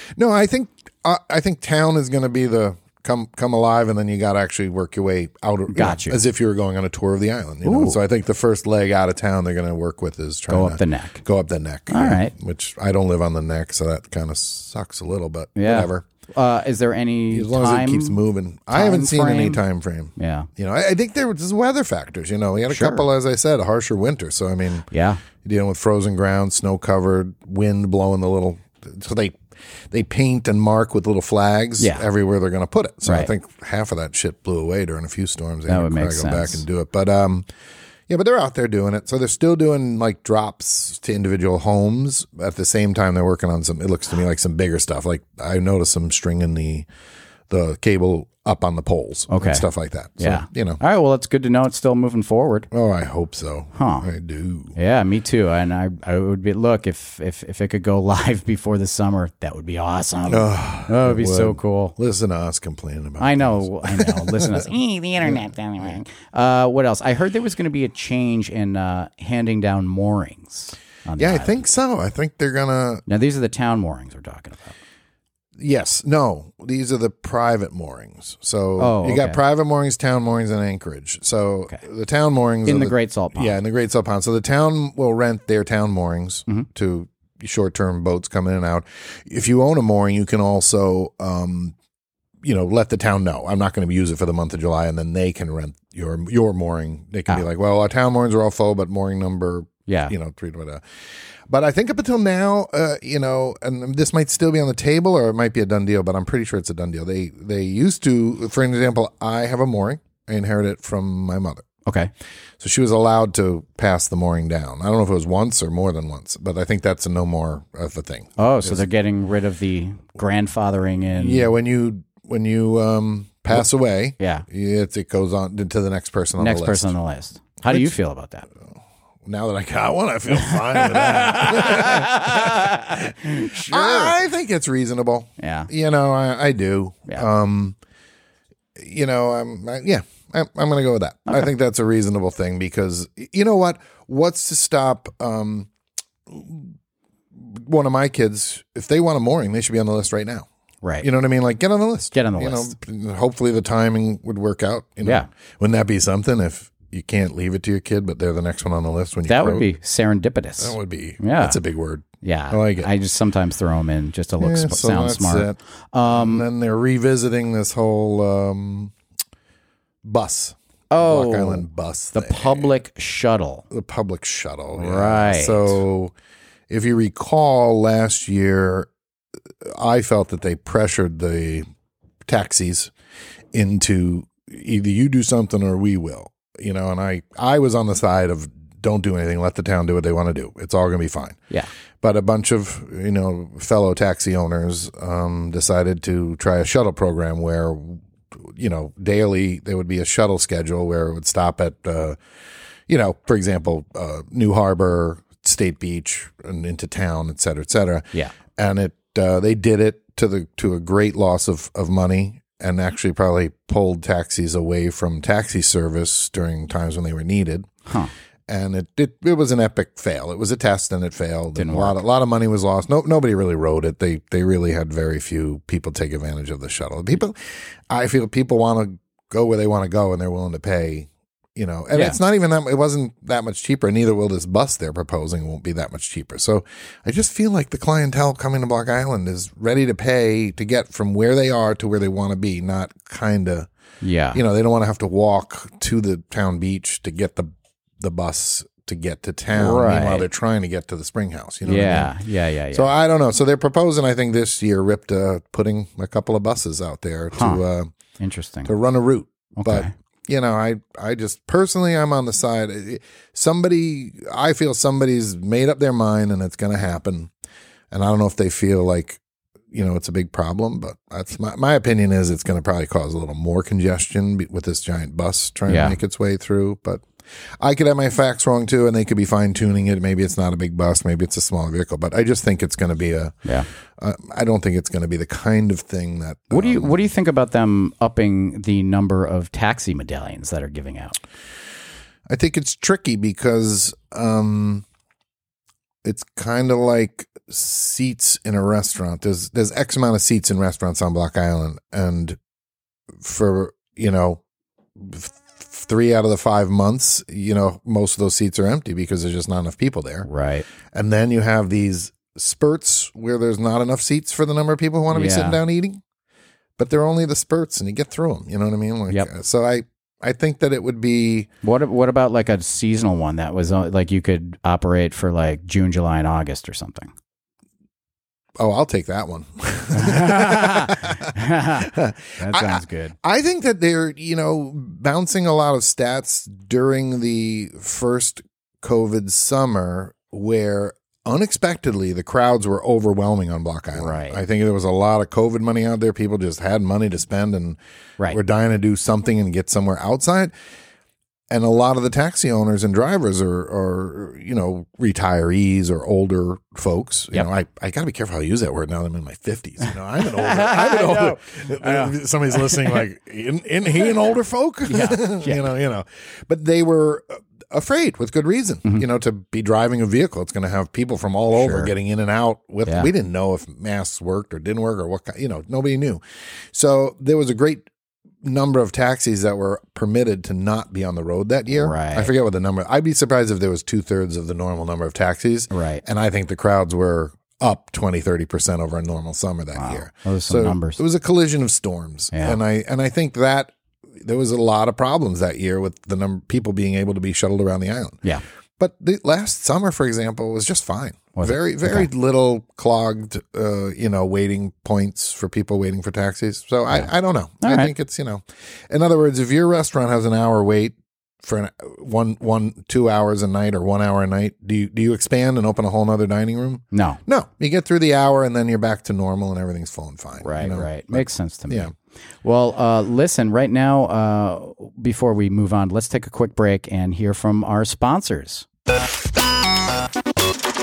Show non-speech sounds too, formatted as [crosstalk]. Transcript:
No, I think I I think town is going to be the come come alive, and then you got to actually work your way out. of- Got you. As if you were going on a tour of the island. You know? Ooh. So I think the first leg out of town they're going to work with is trying Go to up the neck. Go up the neck. All right. Which I don't live on the neck, so that kind of sucks a little, but Yeah. whatever. Uh, is there any As long time? as it keeps moving. I haven't seen any frame? time frame. yeah. You know, I, I think there was just weather factors. You know, we had a Sure. couple, as I said, harsher winter. So I mean, Yeah. you're dealing with frozen ground, snow covered, wind blowing the little. So they they paint and mark with little flags Yeah. everywhere they're going to put it. So I Right. think half of that shit blew away during a few storms. They That had to would make cry, go back sense. and do it, but um. Yeah, but they're out there doing it. So they're still doing like drops to individual homes. At the same time, they're working on some. It looks to me like some bigger stuff. Like I noticed some stringing the the cable up on the poles, Okay. and stuff like that. So, Yeah. you know. All right. Well, it's good to know it's still moving forward. Oh, I hope so. Huh. I do. Yeah, me too. And I, I would be look if if if it could go [laughs] live before the summer, that would be awesome. Oh, it would be so cool. Listen to us complaining about. I know, I know. [laughs] Listen to us. Eh, the internet. anyway. Uh, what else? I heard there was going to be a change in uh, handing down moorings. On the Yeah, I island. think so. I think they're gonna. Now these are the town moorings we're talking about. Yes, no. These are the private moorings. So Oh, you got okay. private moorings, town moorings, and anchorage. So the town moorings In are the Great Salt Pond. Yeah, in the Great Salt Pond. So the town will rent their town moorings Mm-hmm. to short-term boats coming in and out. If you own a mooring, you can also, um, you know, let the town know I'm not going to use it for the month of July, and then they can rent your your mooring. They can be Ah. like, well, our town moorings are all full, but mooring number Yeah. you know, three whatever. But I think up until now, uh, you know, and this might still be on the table, or it might be a done deal. But I'm pretty sure it's a done deal. They they used to, for an example, I have a mooring. I inherited it from my mother, Okay. so she was allowed to pass the mooring down. I don't know if it was once or more than once, but I think that's no more of a thing. Oh, so they're getting rid of the grandfathering in. Yeah, when you when you um, pass away, Yeah. it it goes on to the next person on Next the list. person on the list. How do you feel about [laughs] that? Now that I got one, I feel fine with [laughs] that. sure. I, I think it's reasonable. yeah. You know, I, I do. Yeah. Um, you know, I'm I, yeah, I, I'm going to go with that. I think that's a reasonable thing because y- you know what? What's to stop um, one of my kids if they want a mooring, they should be on the list right now. Right. You know what I mean? Like get on the list. Get on the you list. Know, hopefully the timing would work out. You know? Yeah. Wouldn't that be something if you can't leave it to your kid, but they're the next one on the list when you that would croak? be serendipitous. that would be Yeah. That's a big word. Yeah, I like it. I just sometimes throw them in just to look Yeah, sp- so sound that's smart. it. and Um, then they're revisiting this whole um, bus. Oh, Block Island bus. the thing. public shuttle. the public shuttle. yeah. Right. So if you recall last year, I felt that they pressured the taxis into either you do something or we will. You know, and I I was on the side of don't do anything, let the town do what they want to do. It's all going to be fine Yeah, but a bunch of you know fellow taxi owners um, decided to try a shuttle program where you know daily there would be a shuttle schedule where it would stop at uh, you know for example uh, New Harbor, State Beach, and into town, et cetera, et cetera. Yeah. and it uh, they did it to the to a great loss of of money. And actually, probably pulled taxis away from taxi service during times when they were needed huh? and it, it it was an epic fail. It was a test and it failed. Didn't and a lot a lot of money was lost. No nobody really rode it. They they really had very few people take advantage of the shuttle. People I feel people want to go where they want to go and they're willing to pay, you know. And Yeah. it's not even that it wasn't that much cheaper and neither will this bus they're proposing won't be that much cheaper. So I just feel like the clientele coming to Block Island is ready to pay to get from where they are to where they want to be, not kind of Yeah, you know they don't want to have to walk to the town beach to get the the bus to get to town Right. meanwhile they're trying to get to the spring house you know what I mean? yeah, yeah, yeah, yeah. so i don't know so they're proposing i think this year ripta putting a couple of buses out there Huh. to uh Interesting. to run a route but Okay. you know i i just personally i'm on the side it- somebody i feel somebody's made up their mind and it's going to happen and i don't know if they feel like you know it's a big problem but that's my, my opinion is it's going to probably cause a little more congestion be- with this giant bus trying Yeah. to make its way through but i could have my facts wrong too and they could be fine tuning it maybe it's not a big bus maybe it's a small vehicle but i just think it's going to be a Yeah. uh, i don't think it's going to be the kind of thing that What do you um, What do you think about them upping the number of taxi medallions that are giving out? I think it's tricky because um, it's kind of like seats in a restaurant. There's there's X amount of seats in restaurants on Block Island, and for you know f- three out of the five months, you know most of those seats are empty because there's just not enough people there. Right. And then you have these spurts where there's not enough seats for the number of people who want to be Yeah. sitting down eating, but they're only the spurts, and you get through them. You know what I mean? Like, Yep. uh, So I I think that it would be What What about like a seasonal one that was uh, like you could operate for like June, July, and August or [laughs] something? [laughs] oh I'll take that one. [laughs] that sounds good. I think that they're, you know, bouncing a lot of stats during the first COVID summer where unexpectedly the crowds were overwhelming on Block Island. Right. I think there was a lot of COVID money out there. People just had money to spend and Right. were dying to do something and get somewhere outside. And a lot of the taxi owners and drivers are, are you know, retirees or older folks. You Yep. know, I, I got to be careful how I use that word now that I'm in my 50s. You know, I'm [laughs] an older. I'm an older. [laughs] Somebody's listening, like, isn't, isn't he an older [laughs] folk? [laughs] you know, you know. But they were uh, afraid with good reason, you know, to be driving a vehicle. It's going to have people from all over Mm-hmm. Sure. getting in and out with. Yeah. We didn't know if masks worked or didn't work or what kind, you know, nobody knew. So there was a great number of taxis that were permitted to not be on the road that year. Right. I forget what the number, I'd be surprised if there was two thirds of the normal number of taxis. Right. And I think the crowds were up 20, 30% over a normal summer that year. Those are some numbers. It was a collision of storms, Yeah. and I and I think that there was a lot of problems that year with the number people being able to be shuttled around the island. Yeah. But the last summer, for example, was just fine. Was it? very very little clogged, uh, you know, waiting points for people waiting for taxis. So I I don't know. I right. think it's you know, in other words, if your restaurant has an hour wait. For an, one, one, two hours a night or one hour a night, do you do you expand and open a whole nother dining room? No. No, you get through the hour and then you're back to normal and everything's flowing fine. Right, you know? right. Makes sense to me. Yeah. Well, uh, listen, right now, uh, before we move on, let's take a quick break and hear from our sponsors.